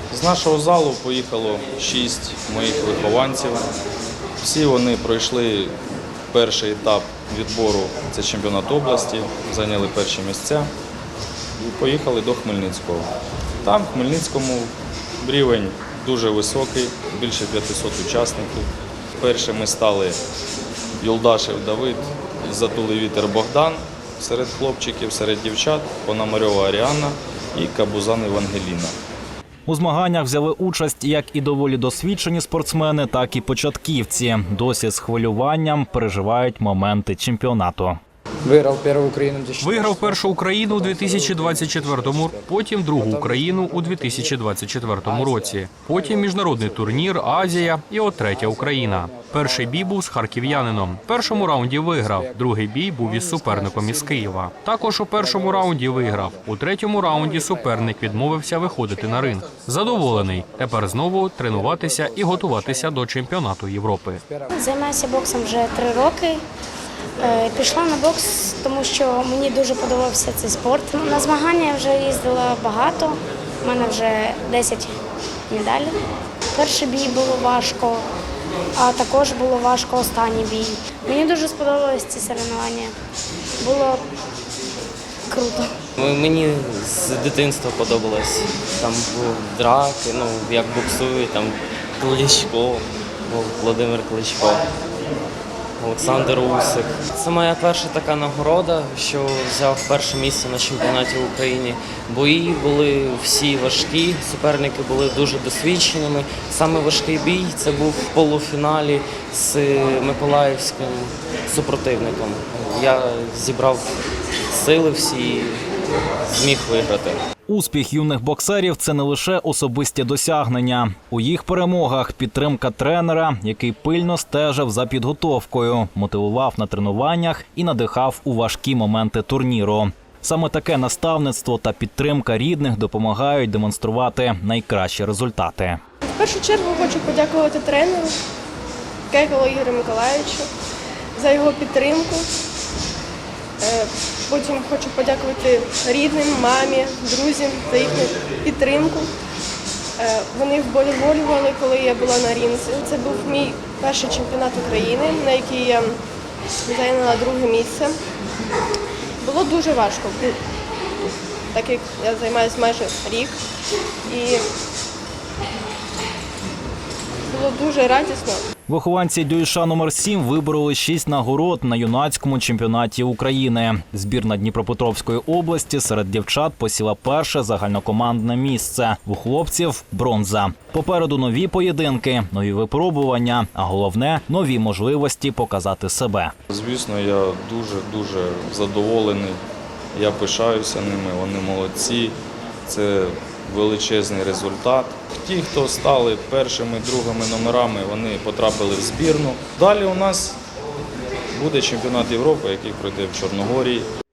З нашого залу поїхало шість моїх вихованців. Всі вони пройшли перший етап відбору, це чемпіонат області, зайняли перші місця поїхали до Хмельницького. Там, в Хмельницькому, рівень дуже високий, більше 500 учасників. Першими стали Юлдашев Давид, Затулий вітер Богдан серед хлопчиків, серед дівчат, Пономарьова Аріана і Кабузан Евангеліна. У змаганнях взяли участь як і доволі досвідчені спортсмени, так і початківці. Досі з хвилюванням переживають моменти чемпіонату. Виграв першу Україну в Виграв першу Україну у 2024-му, потім другу Україну у 2024 році. Потім міжнародний турнір Азія і от третя Україна. Перший бій був з харків'янином. В першому раунді виграв. Другий бій був із суперником із Києва. Також у першому раунді виграв. У третьому раунді суперник відмовився виходити на ринг. Задоволений. Тепер знову тренуватися і готуватися до чемпіонату Європи. Займаюся боксом вже три роки. Е, Пішла на бокс, тому що мені дуже подобався цей спорт. На змагання я вже їздила багато. У мене вже 10 медалей. Перший бій було важко, а також було важко останній бій. Мені дуже сподобалися ці соревнування. Було круто. Мені з дитинства подобалось. Там був драки, ну як боксують, там Кличко, був Володимир Кличко, Олександр Усик. Це моя перша така нагорода, що взяв перше місце на чемпіонаті в Україні. Бої були всі важкі, суперники були дуже досвідченими. Саме важкий бій це був в полуфіналі з Миколаївським супротивником. Я зібрав сили всі і зміг виграти. Успіх юних боксерів це не лише особисті досягнення. У їх перемогах підтримка тренера, який пильно стежив за підготовкою, мотивував на тренуваннях і надихав у важкі моменти турніру. Саме таке наставництво та підтримка рідних допомагають демонструвати найкращі результати. В першу чергу хочу подякувати тренеру Кекалу Ігорю Миколаївичу за його підтримку. Е, Потім хочу подякувати рідним, мамі, друзям за їхню підтримку. Е, Вони вболівали, коли я була на рінці. Це був мій перший чемпіонат України, на який я зайняла друге місце. Було дуже важко, так як я займаюся майже рік. І було дуже радісно. Вихованці ДЮШ номер 7 вибороли шість нагород на юнацькому чемпіонаті України. Збірна Дніпропетровської області серед дівчат посіла перше загальнокомандне місце. У хлопців бронза. Попереду нові поєдинки, нові випробування, а головне нові можливості показати себе. Звісно, я дуже дуже задоволений. Я пишаюся ними, вони молодці. Це величезний результат. Ті, хто стали першими, другими номерами, вони потрапили в збірну. Далі у нас буде чемпіонат Європи, який пройде в Чорногорії.